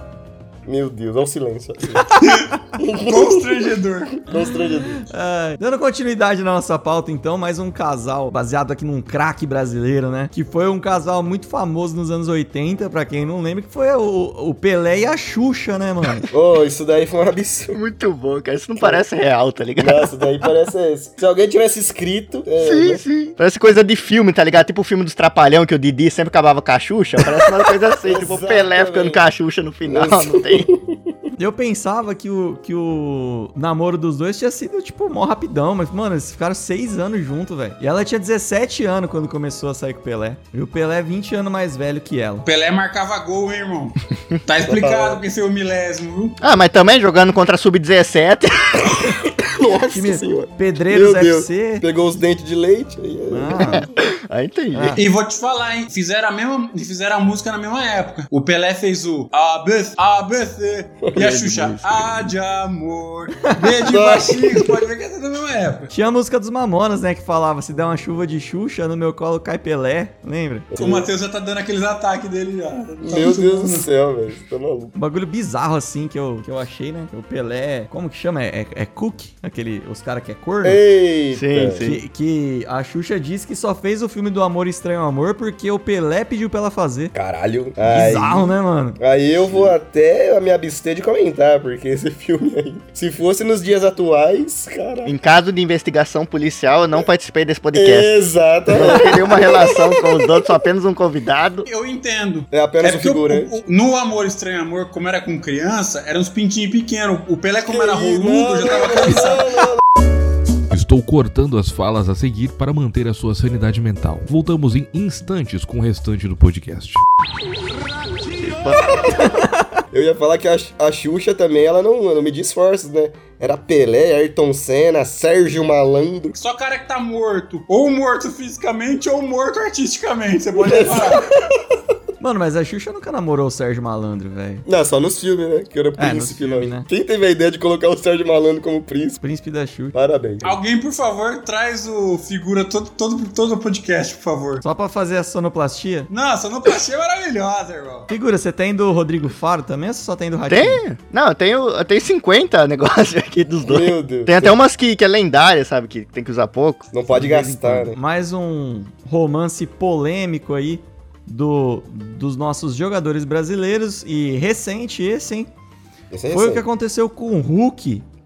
Meu Deus, olha o silêncio. Constrangedor. Constrangido. Ai, Dando continuidade na nossa pauta, então, mais um casal baseado aqui num craque brasileiro, né? Que foi um casal muito famoso nos anos 80, pra quem não lembra, que foi o, o Pelé e a Xuxa, né, mano? Ô, isso daí foi um absurdo. Muito bom, cara. Isso não parece real, tá ligado? Nossa, daí parece esse. Se alguém tivesse escrito. é, Sim, né? sim. Parece coisa de filme, tá ligado? Tipo o filme dos Trapalhão, que o Didi sempre acabava com a Xuxa. Parece uma coisa assim, tipo o Pelé Exatamente. ficando com a Xuxa no final, não Isso. tem? Eu pensava que o, que o namoro dos dois tinha sido, tipo, mó rapidão, mas, mano, eles ficaram seis anos juntos, velho. E ela tinha 17 anos quando começou a sair com o Pelé. E o Pelé é 20 anos mais velho que ela. Pelé marcava gol, hein, irmão? Tá explicado porque seu milésimo, viu? Ah, mas também jogando contra a Sub-17. Time Nossa senhora. Pedreiros Meu Deus. FC. Pegou os dentes de leite. aí, aí. Ah, Aí tem Ah. jeito. E vou te falar, hein? Fizeram a mesma. Fizeram a música na mesma época. O Pelé fez o ABC, ABC e a Xuxa A de amor, B de baixinho. Pode ver que é da mesma época. Tinha a música dos Mamonas, né? Que falava: se der uma chuva de Xuxa, no meu colo cai Pelé. Lembra? O Matheus já tá dando aqueles ataques dele já. Tá Meu Deus do céu, velho. Você Tá maluco. Um bagulho bizarro assim que eu, que eu achei, né? O Pelé. Como que chama? É, é, é Cook? Aquele. Os caras que é corno? Eita. Sim, sim. Que, que a Xuxa disse que só fez o filme do Amor Estranho Amor porque o Pelé pediu pra ela fazer. Caralho. Aí, Bizarro, né, mano? aí eu vou até me abster de comentar, porque esse filme aí. Se fosse nos dias atuais, caralho. Em caso de investigação policial, eu É. não participei desse podcast. Eu Exatamente. não tenho nenhuma relação com os outros, sou apenas um convidado. Eu entendo. É apenas É um porque o- figurante. o- no Amor Estranho Amor, como era com criança, eram uns pintinhos pequenos. O Pelé, como era roludo, já tava cansado. Estou cortando as falas a seguir para manter a sua sanidade mental. Voltamos em instantes com o restante do podcast. Eu ia falar que a, a Xuxa também, ela não, não me esforços, né? Era Pelé, Ayrton Senna, Sérgio Malandro. Só cara que tá morto. Ou morto fisicamente, ou morto artisticamente. Você pode falar. Mano, mas a Xuxa nunca namorou o Sérgio Malandro, velho. Não, só nos filmes, né? Que era É, príncipe, nos filmes, mano. né? Quem teve a ideia de colocar o Sérgio Malandro como príncipe? Príncipe da Xuxa. Parabéns. Alguém, por favor, traz o figura todo todo todo o podcast, por favor. Só pra fazer a sonoplastia. Nossa, não passei maravilhosa, irmão. Figura, você tem do Rodrigo Faro também ou você só tem do Ratinho? Tem? Não, eu tenho, eu tenho 50 negócios aqui dos dois. Meu Deus. Tem até umas que, que é lendária, sabe? Que tem que usar pouco. Não pode gastar, né? Mais um romance polêmico aí do, dos nossos jogadores brasileiros e recente esse, hein? Esse é Foi o recente. que aconteceu com o Hulk